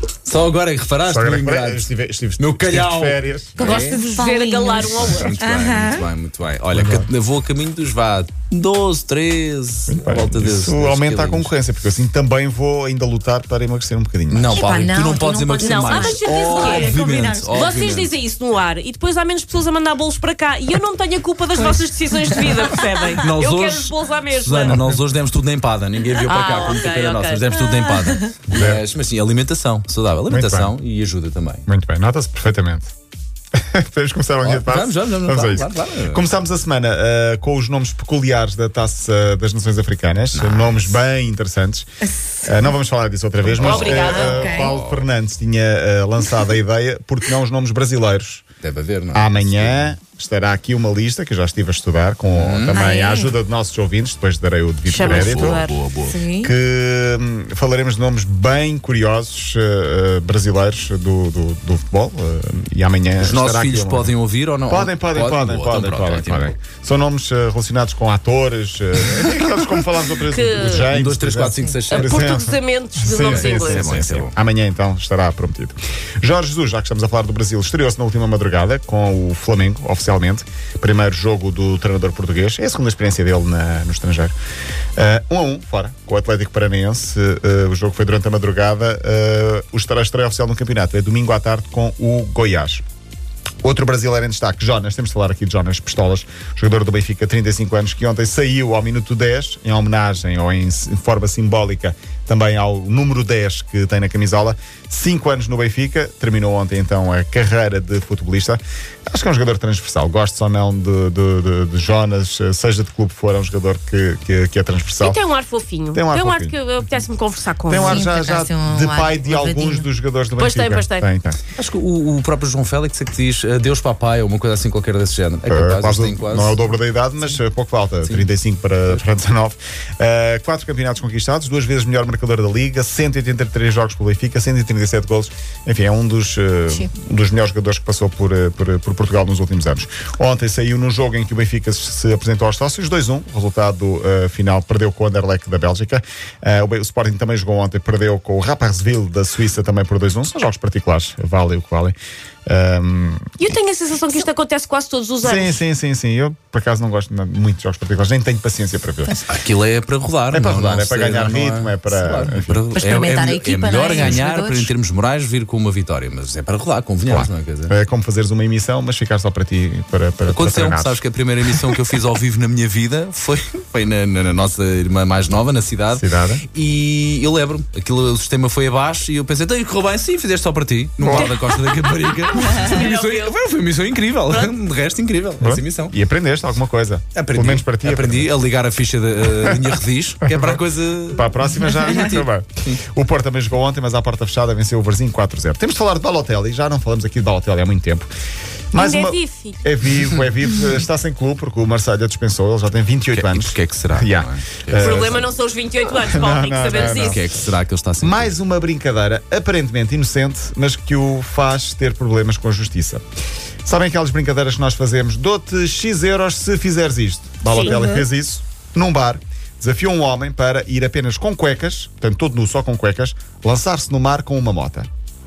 Só agora é que reparaste, agora meu que tipo, reparei, ingrato. estive, estive, Meu estive calhau. de férias. Eu gosto de vos ver galar um ao outro. Muito bem, muito bem, muito bem. Olha, que- vou a caminho dos vá 12, 13, à Bem, volta desse. isso desses aumenta a quilinhos. concorrência, porque assim também vou ainda lutar para emagrecer um bocadinho. mais. Não, Paulo, Rico, não, tu não tu podes não podes- emagrecer não. mais. Oh, Ah, mas eu disse que era, obviamente, é, Vocês obviamente. dizem isso no ar e depois há menos pessoas a mandar bolos para cá e eu não tenho a culpa das vossas decisões de vida, percebem? Nós eu quero os hoje, bolos à mesa. Susana, nós hoje demos tudo na empada. Ninguém viu para Ah, cá como ok, okay, era ok. nossa, mas demos Ah. tudo na empada. Mas, mas sim, alimentação saudável. Alimentação e ajuda também. Muito bem, nota-se perfeitamente. Podemos começar a Ó, linha de passe? vamos, vamos, vamos, a claro, isso. claro, claro. Começámos a semana ah, com os nomes peculiares da Taça das Nações Africanas. Nomes bem interessantes. Ah, não vamos falar disso outra vez, mas Obrigada. ah, ah, Ok. Paulo Fernandes tinha ah, lançado a ideia, porque não os nomes brasileiros. Deve haver, não é? Amanhã estará aqui uma lista que eu já estive a estudar com também Ah, é? a ajuda de nossos ouvintes, depois darei o devido Chama-se crédito. Boa, Boa, boa. Sim. Que hum, falaremos de nomes bem curiosos eh, eh, brasileiros do, do, do futebol eh, e amanhã Os nossos estará aqui filhos uma- podem ouvir ou não? Podem, podem, podem, podem, Boa, podem, então pronto, ótimo. podem. São nomes eh, relacionados com atores, eh, aqueles como falámos outras vezes, do James, Um, dois, três, por exemplo. quatro, cinco, seis, Por sete. exemplo. é Portuguesamentos de nomes sim, ingleses. sim, sim, sim. Amanhã então estará prometido. Jorge Jesus, já que estamos a falar do Brasil, estreou-se na última madrugada com o Flamengo, oficialmente. Primeiro jogo do treinador português. É a segunda experiência dele na- no estrangeiro. Ah, um a um, fora, com o Atlético Paranaense. Ah, o jogo foi durante a madrugada. Ah, o estará estreia oficial no campeonato. É domingo à tarde com o Goiás. Outro brasileiro em destaque, Jonas, temos de falar aqui de Jonas Pistolas, jogador do Benfica, 35 anos, que ontem saiu ao minuto 10, em homenagem ou em s- forma simbólica também ao número 10 que tem na camisola. 5 anos no Benfica, terminou ontem então a carreira de futebolista. Acho que é um jogador transversal, gosto ou não de, de- de- de Jonas, eh, seja de clube for, é um jogador que, que- que é transversal. E tem um ar fofinho. Tem um ar fofinho. que eu apetece-me conversar com Tem um ar ele. Sim, já, por já acaso tem um de ar pai de alguns lavadinho. dos jogadores do Pois tem, Benfica. pois tem. Acho que o, o próprio João Félix é que diz adeus papai ou uma coisa assim qualquer desse género. É Eh, capaz, quase- quase, tem quase. Não é o dobro da idade, mas eh, pouco falta. 35 para, para 19. Eh, quatro campeonatos conquistados, duas vezes melhor marcador da Liga, 183 jogos pelo Benfica, 137 golos. Enfim, é um dos, eh, Sim. um dos melhores jogadores que passou por, eh, por, por Portugal nos últimos anos. Ontem saiu num jogo em que o Benfica se- se apresentou aos sócios, 2-1. O resultado eh, final perdeu com o Anderlecht da Bélgica. Eh, o, Be- o Sporting também jogou ontem, perdeu com o Rapperswil da Suíça também por 2-1. São jogos particulares, vale Ehm, o que valem. Ahm, E eu tenho a sensação que isto acontece quase todos os anos. Sim, sim, sim, sim. Eu por acaso não gosto na- muito de jogos particulares, nem tenho paciência para ver. Aquilo é para rodar, É para não- rodar, não é para sei, ganhar não ritmo, é para- Claro, enfim. para- Para experimentar a é, equipa, é melhor não é? Os ganhar, para, jogadores. em termos morais, vir com uma vitória, mas é para rodar, convenhamos, não é? Quer dizer, É como fazeres uma emissão, mas ficar só para ti para, para, para Aconteceu, treinar. sabes que a primeira emissão que eu fiz ao vivo na minha vida foi, foi na, na- na nossa irmã mais nova, na cidade. Cidade. E eu lembro-me, aquilo, o sistema foi abaixo e eu pensei, então correu bem, sim, fizeste só para ti, no lado da Costa da Caparica. é? foi, uma emissão, foi uma emissão incrível, de resto, incrível, essa emissão. E aprendeste alguma coisa. Pelo menos para ti. aprendi a ligar a ficha da a linha rediz, que é para a coisa. Para a próxima já já trabalho. O Porto também jogou ontem, mas à porta fechada venceu o Varzim 4-0. Temos de falar de Balotelli, já não falamos aqui de Balotelli há muito tempo. Ainda é vivo, filho. É vivo, é vivo. Está sem clube porque o Marselha dispensou, ele já tem 28 E anos. porquê é que será? Yeah. Eh, não é? O problema não são os 28 anos, Paulo, tem que não, sabermos não, não. isso. Porquê é que será que ele está sem Mais uma brincadeira aparentemente inocente, mas que o faz ter problemas com a justiça. Sabem aquelas brincadeiras que nós fazemos? Dou-te X euros se fizeres isto. Balotelli Uhum. fez isso num bar. Desafiou um homem para ir apenas com cuecas, portanto todo nu só com cuecas, lançar-se no mar com uma mota.